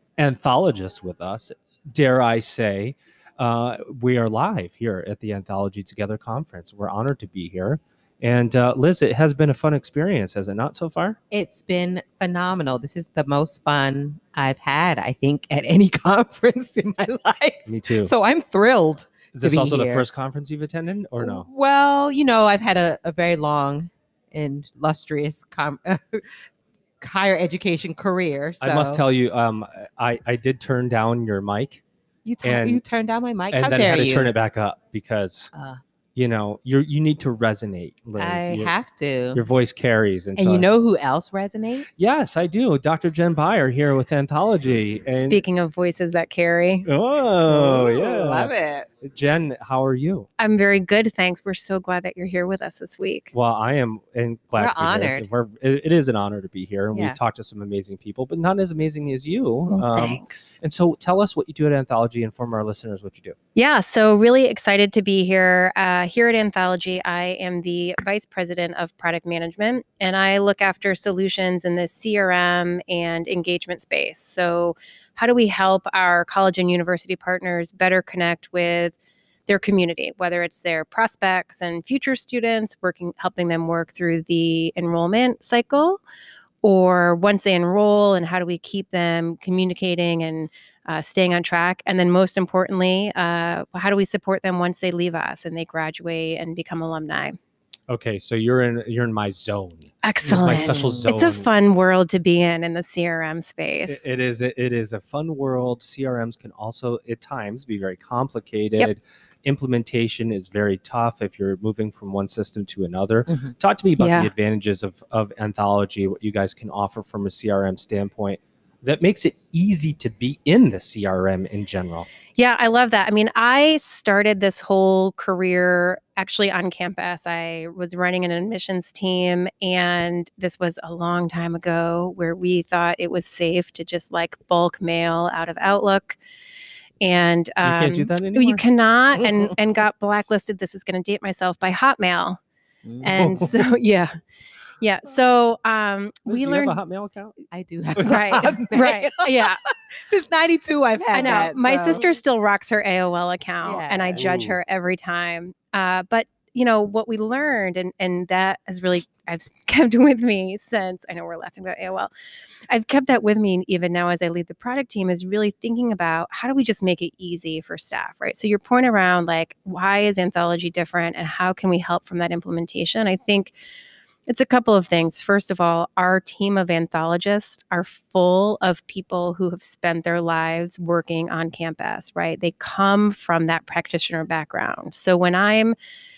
anthologist with us, dare I say. Uh, we are live here at the Anthology Together conference. We're honored to be here. And uh, Liz, it has been a fun experience, has it not so far? It's been phenomenal. This is the most fun I've had, I think, at any conference in my life. Me too. So I'm thrilled. is this also the first conference you've attended, or no? Well, you know, I've had a, a very long and lustrous com- higher education career. So I must tell you, um, I I did turn down your mic, you, tu- and- you turned down my mic. and How then I dare had to you? turn it back up because Uh, you know you you need to resonate, Liz. I Your- have to. your voice carries, and, and so you know who else resonates? Yes, I do. Dr. Jen Beyer here with Anthology. And, Speaking of voices that carry, Oh, Ooh, yeah. Love it. Jen, how are you? I'm very good. Thanks. We're so glad that you're here with us this week. Well, I am and glad We're to be here. honored. We're, it, it is an honor to be here, and Yeah. we've talked to some amazing people, but not as amazing as you. Well, Um, thanks. and so, tell us what you do at Anthology, and inform our listeners what you do. Yeah, so really excited to be here. Uh, here at Anthology, I am the vice president of product management, and I look after solutions in the CRM and engagement space. So, how do we help our college and university partners better connect with their community, whether it's their prospects and future students, working helping them work through the enrollment cycle, or once they enroll, and how do we keep them communicating and uh, staying on track. And then, most importantly, uh, how do we support them once they leave us and they graduate and become alumni? Okay, so you're in you're in my zone. Excellent. my special zone. It's a fun world to be in in the CRM space. It- it is it is a fun world. CRMs can also at times be very complicated. Implementation is very tough if you're moving from one system to another. Mhm. Talk to me about Yeah. the advantages of of Anthology, what you guys can offer from a CRM standpoint that makes it easy to be in the CRM in general. Yeah, I love that. I mean, I started this whole career actually on campus. I was running an admissions team, and this was a long time ago where we thought it was safe to just like bulk mail out of Outlook. And You can't do um, that you cannot, and and got blacklisted. This is going to date myself by Hotmail. and so yeah yeah so um Liz, we do you learned have a Hotmail account. I do have right Hotmail. right yeah Since 92, I've had i know that, my so- sister still rocks her aol account and i judge Ooh. her every time uh but you know what we learned and and that has really i've kept with me since i know we're laughing about aol i've kept that with me even now as i lead the product team is really thinking about how do we just make it easy for staff right so your point around like why is anthology different and how can we help from that implementation i think it's a couple of things. First of all, our team of anthologists are full of people who have spent their lives working on campus, right? They come from that practitioner background. So when I'm